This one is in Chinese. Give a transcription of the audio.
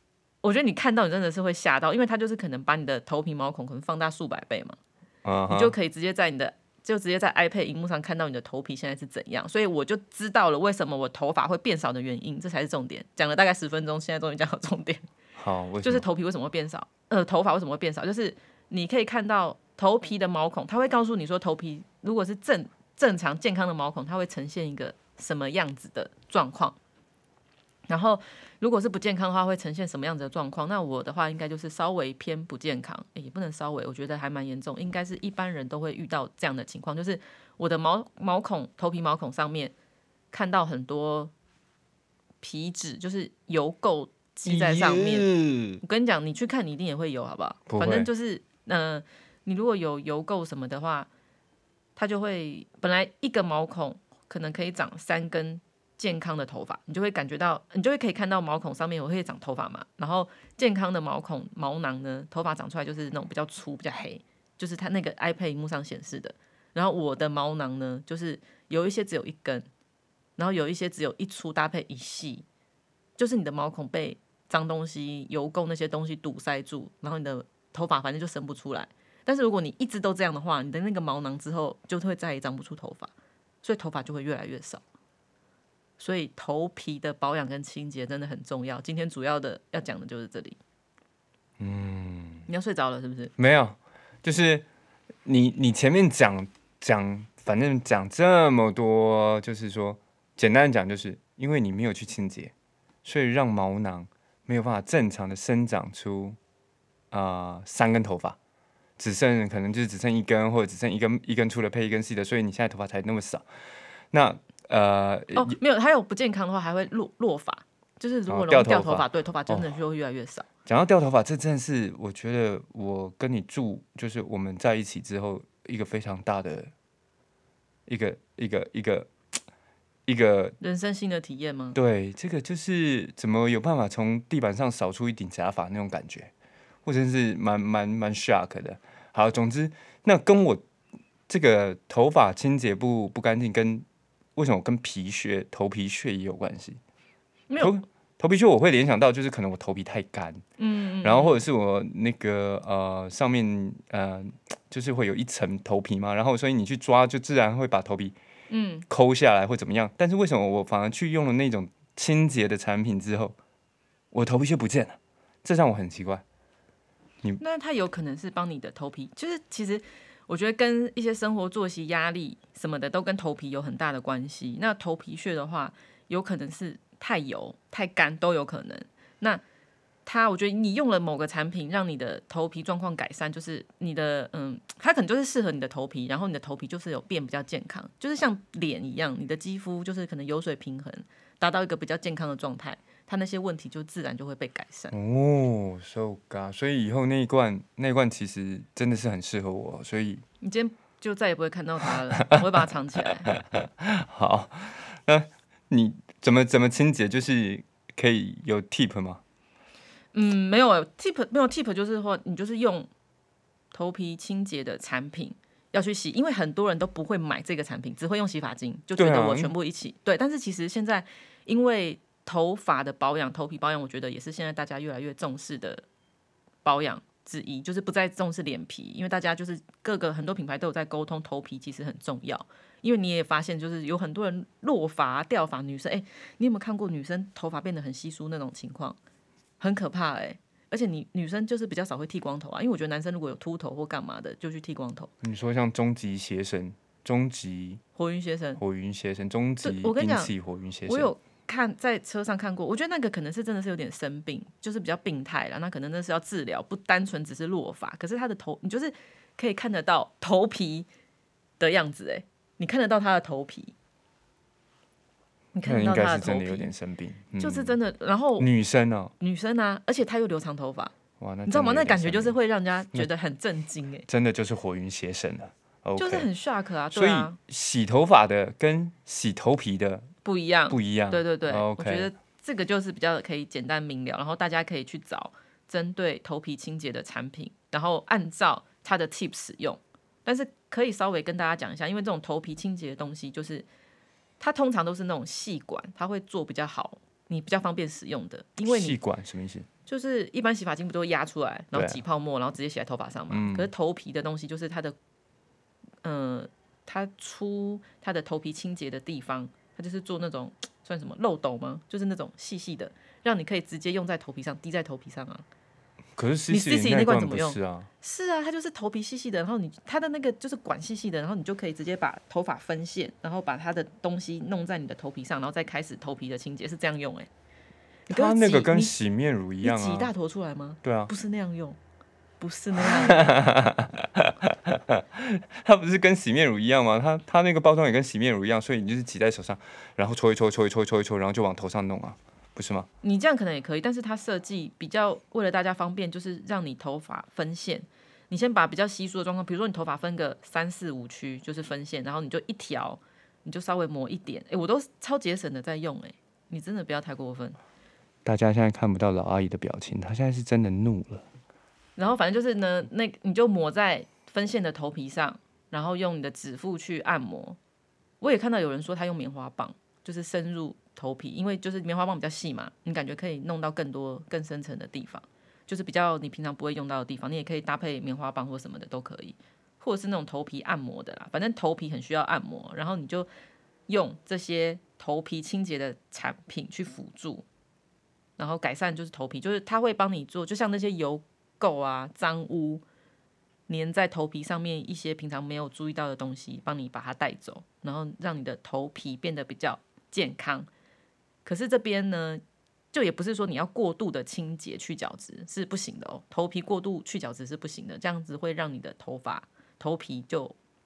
我觉得你看到你真的是会吓到，因为他就是可能把你的头皮毛孔可能放大数百倍嘛。啊哈你就可以直接在你的就直接在 iPad 荧幕上看到你的头皮现在是怎样，所以我就知道了为什么我头发会变少的原因，这才是重点。讲了大概十分钟，现在终于讲到重点，好，为什就是么头皮为什么会变少，呃，头发为什么会变少，就是你可以看到头皮的毛孔，它会告诉你说头皮如果是正正常健康的毛孔，它会呈现一个什么样子的状况。然后，如果是不健康的话，会呈现什么样子的状况？那我的话，应该就是稍微偏不健康，诶也不能稍微，我觉得还蛮严重，应该是一般人都会遇到这样的情况，就是我的毛毛孔、头皮毛孔上面看到很多皮脂，就是油垢积在上面。面我跟你讲，你去看你一定也会有，好不好？嗯不会反正就是，嗯，你如果有油垢什么的话，它就会本来一个毛孔可能可以长三根健康的头发，你就会感觉到，嗯你就会可以看到毛孔上面我会长头发嘛。然后健康的毛孔毛囊呢，头发长出来就是那种比较粗、比较黑，就是它那个 iPad 荧幕上显示的。然后我的毛囊呢，就是有一些只有一根，然后有一些只有一粗搭配一细，就是你的毛孔被脏东西、油垢那些东西堵塞住，然后你的头发反正就生不出来。但是如果你一直都这样的话，你的那个毛囊之后就会再也长不出头发，所以头发就会越来越少。所以头皮的保养跟清洁真的很重要。今天主要的要讲的就是这里。嗯，你要睡着了是不是？没有，就是你你前面讲讲，反正讲这么多，就是说，简单的讲，就是因为你没有去清洁，所以让毛囊没有办法正常的生长出啊三根头发，只剩可能就是只剩一根，或者只剩一根一根粗的配一根细的，所以你现在头发才那么少。那呃，哦，没有，还有不健康的话还会落落发，就是如果哦容易掉掉头头发哦发，对头发真的就会越来越少。讲到掉头发，这真的是我觉得我跟你住，就是我们在一起之后，一个非常大的一个一个一个一个人生新的体验吗？对，这个就是怎么有办法从地板上扫出一顶假发那种感觉，我真是蛮蛮蛮 shock 的。好，总之，那跟我这个头发清洁不不干净，跟为什么跟皮屑、头皮屑也有关系？没有头头皮屑我会联想到就是可能我头皮太干，嗯，然后或者是我那个呃上面呃就是会有一层头皮嘛，然后所以你去抓就自然会把头皮嗯，抠下来或怎么样，但是为什么我反而去用了那种清洁的产品之后，我头皮屑不见了，这让我很奇怪。那它有可能是帮你的头皮，就是其实我觉得跟一些生活作息、压力什么的都跟头皮有很大的关系。那头皮屑的话，有可能是太油、太干都有可能。那它，我觉得你用了某个产品，让你的头皮状况改善，就是你的嗯，它可能就是适合你的头皮，然后你的头皮就是有变比较健康，就是像脸一样，你的肌肤就是可能油水平衡，达到一个比较健康的状态，它那些问题就自然就会被改善。哦，so god，所以以后那一罐那一罐其实真的是很适合我，所以你今天就再也不会看到它了，我会把它藏起来。 好，那你怎么怎么清洁，就是可以有 tip 吗？嗯，没有、欸、tip，没有 tip，就是说你就是用头皮清洁的产品要去洗，因为很多人都不会买这个产品，只会用洗发精，就觉对得啊我因全部一起。对，但是其实现在因为头发的保养、头皮保养，我觉得也是现在大家越来越重视的保养。之一就是不再重视脸皮，因为大家就是各个很多品牌都有在沟通，头皮其实很重要。因为你也发现，就是有很多人落发、掉发，女生，哎、你有没有看过女生头发变得很稀疏那种情况？很可怕哎、而且你女生就是比较少会剃光头啊，因为我觉得男生如果有秃头或干嘛的，就去剃光头。你说像终极邪神、终极火云邪神，火云邪神、终极我跟你兵讲器火云邪我神，有看在车上看过，我觉得那个可能是真的是有点生病，就是比较病态啦。那可能那是要治疗，不单纯只是落发。可是他的头，你就是可以看得到头皮的样子，哎，你看得到他的头皮，你看那得应到该他是头真的有皮，点生病，嗯就是真的。然后女生哦，女生啊，而且她又留长头发，哇，那你知道真的吗？那有点感觉就生是会让人家觉得很震惊，哎病，真的就是火云邪神了。OK，就是很 shock 啊，所对以啊，洗头发的跟洗头皮的不一样，不一样，哦对对对，我 OK，觉得这个就是比较可以简单明了，然后大家可以去找针对头皮清洁的产品，然后按照它的 tip 使用。但是可以稍微跟大家讲一下，因为这种头皮清洁的东西，就是它通常都是那种细管，它会做比较好，你比较方便使用的，因为你细管什么意思？就是一般洗发精不都会压出来，然后对啊嗯挤泡沫，然后直接洗在头发上嘛。可是头皮的东西就是它的，呃，它出它的头皮清洁的地方，它就是做那种算什么漏斗吗？就是那种细细的，让你可以直接用在头皮上，滴在头皮上啊。可是你 CC 西西那那罐罐怎么不用是啊，是啊，它就是头皮细细的，然后你它的那个就是管细细的，然后你就可以直接把头发分线，然后把它的东西弄在你的头皮上，然后再开始头皮的清洁，是这样用哎、你它那个挤跟你洗面乳一你样挤啊，大坨出来吗？对啊， 不是那样用，不是那样用 它不是跟洗面乳一样吗？它它那个包装也跟洗面乳一样，所以你就是挤在手上，然后搓一搓，搓一搓，搓一搓，然后就往头上弄啊，不是吗？你这样可能也可以，但是它设计比较为了大家方便，就是让你头发分线。你先把比较稀疏的状况，比如说你头发分个三四五区，就是分线，然后你就一条，你就稍微抹一点。哎、我都超节省的在用、哎，你真的不要太过分。大家现在看不到老阿姨的表情，她现在是真的怒了。然后反正就是呢，那你就抹在分线的头皮上，然后用你的指腹去按摩。我也看到有人说他用棉花棒，就是深入头皮，因为就是棉花棒比较细嘛，你感觉可以弄到更多更深层的地方，就是比较你平常不会用到的地方，你也可以搭配棉花棒或什么的都可以，或者是那种头皮按摩的啦，反正头皮很需要按摩，然后你就用这些头皮清洁的产品去辅助。然后改善就是头皮，就是它会帮你做，就像那些油垢啊、脏污粘在头皮上面一些平常没有注意到的东西，帮你把它带走，然后让你的头皮变得比较健康。可是这边呢，就也不是说你要过度的清洁去角质是不行的哦，头皮过度去角质是不行的，这样子会让你的头发头皮就